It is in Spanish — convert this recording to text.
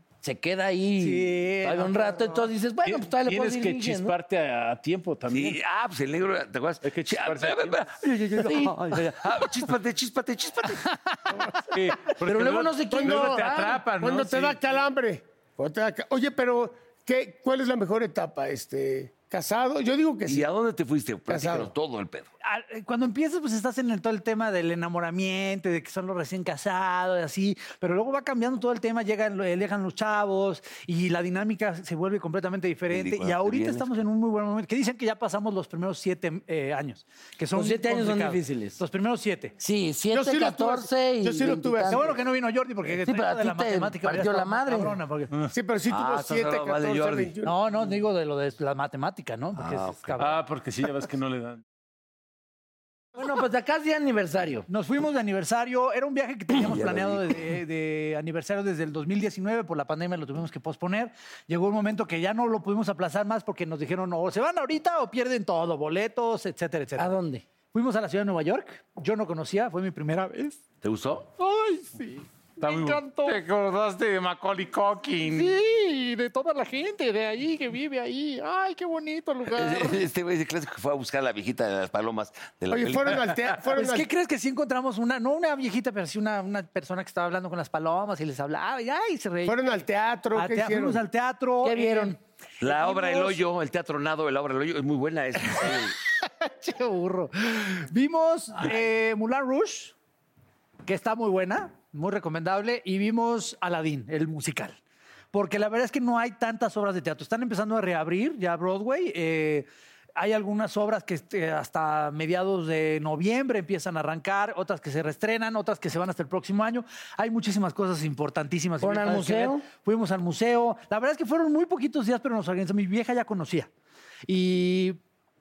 se queda ahí Sí, todavía no, un pero rato, entonces dices, bueno, pues todavía le puedo Tienes ir que dirigiendo. chisparte a, a tiempo también. Sí, ah, pues el negro, ¿te acuerdas? Es que chisparse Ah, aquí. Sí. ah, Chíspate, chíspate, chíspate. Sí, porque luego no ah, sé quién luego lo te da. atrapan, ¿no? Cuando te Sí. da calambre. Cuando te da ca- Oye, pero, ¿qué, ¿cuál es la mejor etapa? Este, ¿Casado? Yo digo que ¿Y sí. a dónde te fuiste? Casado. Platícanos todo el pedo. Al- eh, Cuando empiezas, pues estás en el- todo el tema del enamoramiento, de que son los recién casados, y así, pero luego va cambiando todo el tema, llegan, lo- llegan los chavos y la dinámica se vuelve completamente Y diferente. cuando Y ah, te ahorita vienes- estamos en un muy buen momento, que dicen que ya pasamos los primeros siete eh, años, que son Los siete años son complicados. difíciles. Los primeros siete. Sí, 7, Yo sí lo tuve, 14 y yo sí lo tuve. veintitantos. Qué bueno que no vino Jordi porque Sí, pero a de ti la te matemática hubiera partió estado la más madre. cabrona, porque- Sí, pero sí Ah, tuvo estás 7, hablando mal de 14, Jordi. 21. No, no, digo de lo de la matemática, ¿no? Porque Ah, es- ok. cabrón. Ah, porque sí, ya ves que no le dan. Bueno, pues acá es día de aniversario. Nos fuimos de aniversario. Era un viaje que teníamos planeado de, de aniversario desde el 2019. Por la pandemia lo tuvimos que posponer. Llegó un momento que ya no lo pudimos aplazar más porque nos dijeron, o se van ahorita o pierden todo, boletos, etcétera, ¿A etcétera. dónde? Fuimos a la ciudad de Nueva York. Yo no conocía, fue mi primera vez. ¿Te gustó? ¡Ay, sí! Está muy bueno. encantó. Te acordaste de Macaulay Culkin. Sí, de toda la gente de ahí que vive ahí. ¡Ay, qué bonito lugar! Este güey de clásico que fue a buscar a la viejita de las palomas de Ah, la Oye, película. fueron al teatro. Fueron Pues, al- ¿qué crees que sí encontramos una, no una viejita, pero sí una, una persona que estaba hablando con las palomas y les hablaba y, ay, se reía. Fueron al teatro, Ah, Al ¿qué tea- Ah, hicieron? fuimos al teatro. ¿Qué eh, vieron? La obra El Vimos- Hoyo, el teatro nado, la obra El Hoyo, es muy buena esa. Che burro. Vimos eh, Moulin Rouge, que está muy buena, muy recomendable, y vimos Aladdin, el musical. Porque la verdad es que no hay tantas obras de teatro. Están empezando a reabrir ya Broadway. eh, hay algunas obras que este, hasta mediados de noviembre empiezan a arrancar, otras que se reestrenan, otras que se van hasta el próximo año. Hay muchísimas cosas importantísimas. y ¿Fueron bien al padres que ver. museo? Fuimos al museo. La verdad es que fueron muy poquitos días, pero nos organizó. Mi vieja ya conocía. Y